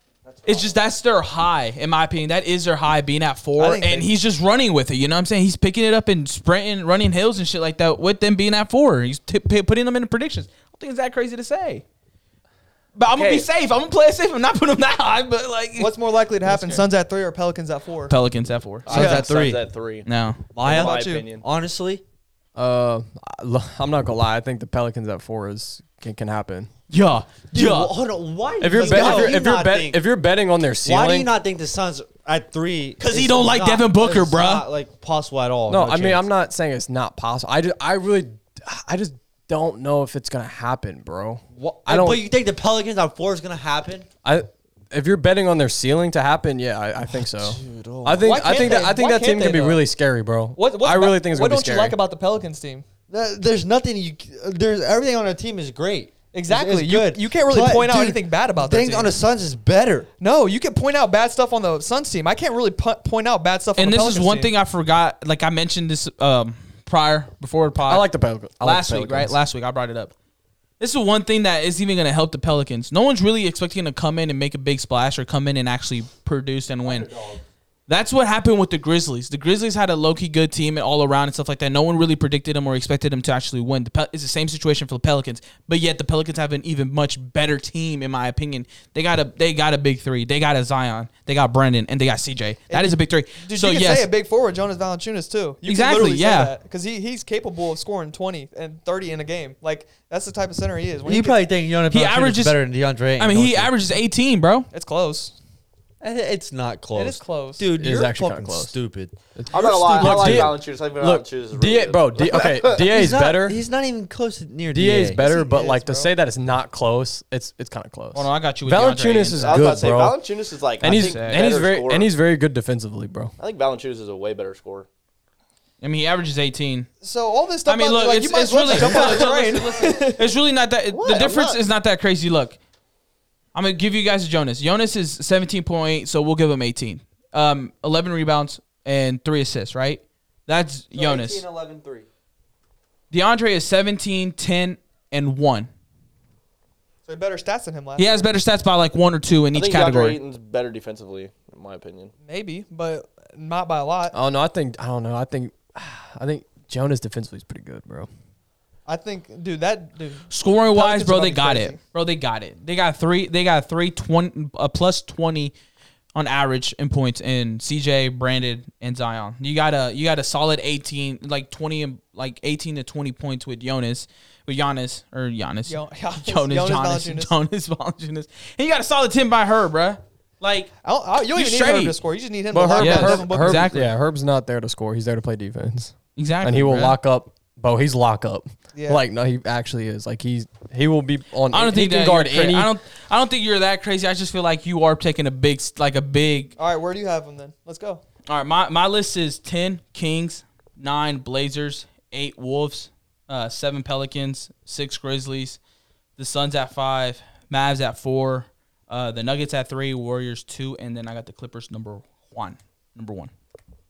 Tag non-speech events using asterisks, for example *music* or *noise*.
It's just that's their high, in my opinion. That is their high, being at I four, and think they- he's just running with it. You know what I'm saying? He's picking it up and sprinting, running hills and shit like that with them being at four. He's t- p- putting them in predictions. I don't think it's that crazy to say. But I'm gonna Okay. be safe. I'm gonna play it safe. I'm not putting them that high. But like, What's more likely to happen? Suns at three or Pelicans at four? Pelicans at four? Suns Yeah. at three. Suns at three. No, In How my about you? opinion. Honestly, uh, *laughs* I- I'm not gonna lie. I think the Pelicans at four is can, can happen. yeah, Dude, yeah. wh- hold on. Why? If you're, do bet- you if you're, not if, you're bet- think- if you're betting on their ceiling, why do you not think the Suns at three? 'Cause he is don't like not- Devin Booker, is bruh. Not like possible at all. No, I mean chance. I'm not saying it's not possible. I just, I really I just don't know if it's gonna happen, bro. What, I don't. But you think the Pelicans on four is gonna happen? I if you're betting on their ceiling to happen, yeah, I, I think so. I oh Why think I can't think that they- I think why that team can't can they, be though? really scary, bro. What, what I really about- think it's what gonna be don't scary. you like about the Pelicans team? There- There's nothing you. c- There's everything on our team is great. It's- Exactly. it's You- you can't really point out anything bad about their things team. on the Suns is better. No, you can point out bad stuff on the Suns team. I can't really pu- point out bad stuff. on and the this is Pelicans one team. thing I forgot. Like I mentioned this um, prior before the pod. I like the Pelicans. I like last the week, right? Pelicans. Last week I brought it up. This is one thing that is even going to help the Pelicans. No one's really expecting to come in and make a big splash or come in and actually produce and win. That's what happened with the Grizzlies. The Grizzlies had a low key good team and all around and stuff like that. No one really predicted them or expected them to actually win. The Pel- it's the same situation for the Pelicans, but yet the Pelicans have an even much better team, in my opinion. They got a they got a big three. They got a Zion. They got Brandon, and they got CJ. That is a big three. Dude, so you can yes, say a big forward, Jonas Valanciunas too. You Exactly, yeah. Because he, he's capable of scoring twenty and thirty in a game. Like that's the type of center he is. When You he probably think Jonas He Valanciunas is averages- better than DeAndre. Ayton, I mean don't he you? averages 18, bro. gets- it's close. And Eh, It's not close. It is close. dude. It is You're actually fucking kinda close. stupid. I'm not gonna lie. I Look, like D- Valanciunas. I think Look, Valanciunas is really DA, good. bro. D, okay, *laughs* DA is not, better. He's not even close to near DA is better, Yes, he but is, like bro. Oh, to say that it's not close, it's it's kind of close. Hold on, I got you. With DeAndre Ayton. Valanciunas is I was about to good, say bro, Valanciunas is like, and I he's think and he's better very scorer. and he's very good defensively, bro. I think Valanciunas is a way better scorer. I mean, he averages 18. So all this stuff. I mean, about- look, like, it's, you might it's as well really just jump *laughs* on the train. listen, listen. it's really not that. it- What? The I'm difference not- is not that crazy. Look, I'm gonna give you guys Jonas. Jonas is 17.8, so we'll give him 18. Um, 11 rebounds and three assists. Right? That's Jonas. 11, 3. DeAndre is 17, 10, and one. So he better stats than him last. He has better stats by like one or two in I each think DeAndre category. Ayton's better defensively, in my opinion. maybe, but not by a lot. Oh. I don't know. I think I don't know. I think *sighs* I think Jonas defensively is pretty good, bro. I think, dude, that dude. Scoring wise, Pelicans bro, are they about to be got crazy. it. Bro, they got it. They got three. They got three uh, twenty a plus twenty on average in points in CJ, Brandon, and Zion. You got a you got a solid eighteen, like twenty, and- like eighteen to twenty points with Jonas, with Giannis or Giannis, Yo- *laughs* Giannis- Jonas, Jonas Giannis, Valanciunas. Jonas, Valanciunas. And you got a solid ten by her, bruh. Like I don't, I, you don't You even need straight. Herb to score. You just need him. But to Herb, lock yeah, down Herb, Devin Booker. Herb- Exactly. yeah, Herb's not there to score. He's there to play defense, exactly, and he will bruh. lock up. Bo, he's lock up. Yeah. Like no, he actually is. Like he's he will be on. I don't he think can that guard you're cra- any. I don't. I don't think you're that crazy. I just feel like you are taking a big, s- like a big. All right, where do you have him then? Let's go. All right, my my list is ten Kings, nine Blazers, eight Wolves, uh, seven Pelicans, six Grizzlies, the Suns at five, Mavs at four, uh, the Nuggets at three, Warriors two, and then I got the Clippers number one. Number one.